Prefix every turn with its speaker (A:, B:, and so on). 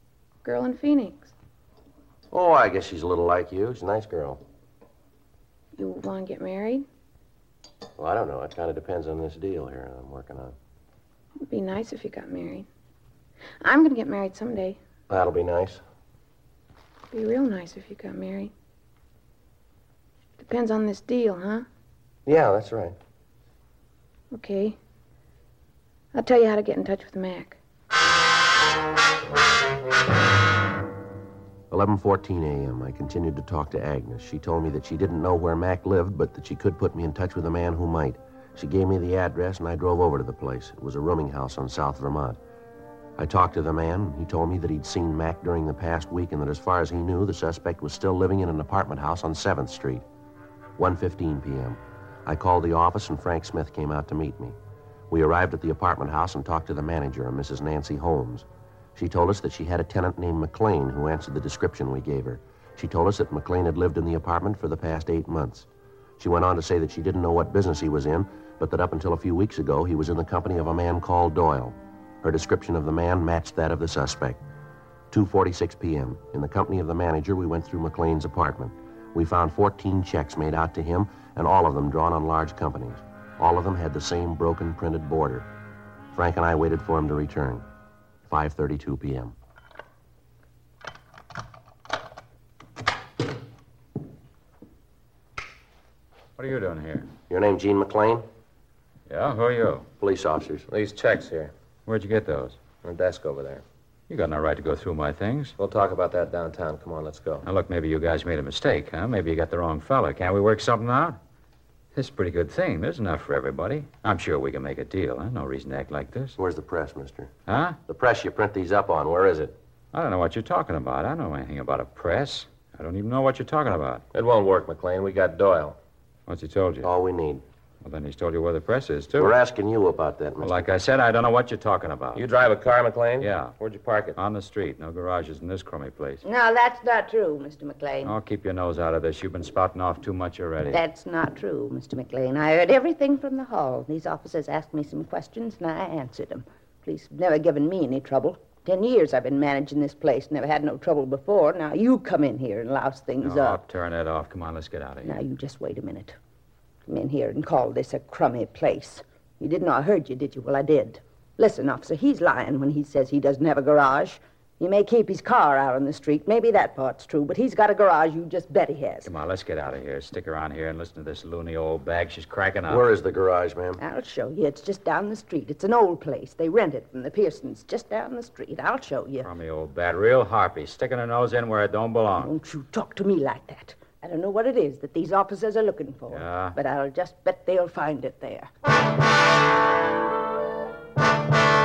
A: Girl in Phoenix.
B: Oh, I guess she's a little like you. She's a nice girl.
A: You want to get married?
B: Well, I don't know. It kind of depends on this deal here I'm working on.
A: It'd be nice if you got married. I'm going to get married someday.
B: That'll be nice.
A: It'd be real nice if you got married. Depends on this deal, huh?
B: Yeah, that's right.
A: Okay. I'll tell you how to get in touch with Mac.
B: 11:14 a.m. I continued to talk to Agnes. She told me that she didn't know where Mac lived, but that she could put me in touch with a man who might. She gave me the address and I drove over to the place. It was a rooming house on South Vermont. I talked to the man. He told me that he'd seen Mac during the past week and that as far as he knew, the suspect was still living in an apartment house on 7th Street. 1:15 p.m. I called the office and Frank Smith came out to meet me. We arrived at the apartment house and talked to the manager, a Mrs. Nancy Holmes. She told us that she had a tenant named McLean who answered the description we gave her. She told us that McLean had lived in the apartment for the past eight months. She went on to say that she didn't know what business he was in, but that up until a few weeks ago, he was in the company of a man called Doyle. Her description of the man matched that of the suspect. 2:46 p.m. In the company of the manager, we went through McLean's apartment. We found 14 checks made out to him, and all of them drawn on large companies. All of them had the same broken printed border. Frank and I waited for him to return. 5:32 p.m.
C: What are you doing here?
B: Your name Gene McLean?
C: Yeah, who are you?
B: Police officers.
D: These checks here.
C: Where'd you get those?
D: On the desk over there.
C: You got no right to go through my things.
D: We'll talk about that downtown. Come on, let's go.
C: Now, look, maybe you guys made a mistake, huh? Maybe you got the wrong fella. Can't we work something out? This is a pretty good thing. There's enough for everybody. I'm sure we can make a deal, huh? No reason to act like this.
B: Where's the press, mister?
C: Huh?
B: The press you print these up on, where is it?
C: I don't know what you're talking about. I don't know anything about a press. I don't even know what you're talking about.
D: It won't work, McLean. We got Doyle.
C: What's he told you?
B: All we need.
C: Well, then he's told you where the press is, too.
B: We're asking you about that, mister.
C: Well, like I said, I don't know what you're talking about.
D: You drive a car, McLean?
C: Yeah.
D: Where'd you park it?
C: On the street. No garages in this crummy place.
E: No, that's not true, Mr. McLean.
C: Oh, keep your nose out of this. You've been spouting off too much already.
E: That's not true, Mr. McLean. I heard everything from the hall. These officers asked me some questions, and I answered them. Police have never given me any trouble. Ten years I've been managing this place, never had no trouble before. Now you come in here and louse things
C: no,
E: up.
C: turn that off. Come on, let's get out of here.
E: Now you just wait a minute. Come in here and call this a crummy place. You didn't know I heard you, did you? Well, I did. Listen, officer, he's lying when he says he doesn't have a garage. He may keep his car out on the street. Maybe that part's true, but he's got a garage. You just bet he has.
C: Come on, let's get out of here. Stick around here and listen to this loony old bag. She's cracking up.
B: Where is the garage, ma'am?
E: I'll show you. It's just down the street. It's an old place. They rent it from the Pearsons just down the street. I'll show you.
C: Crummy old bat. Real harpy. Sticking her nose in where it don't belong.
E: Don't you talk to me like that. I don't know what it is that these officers are looking for.
C: Yeah.
E: But I'll just bet they'll find it there.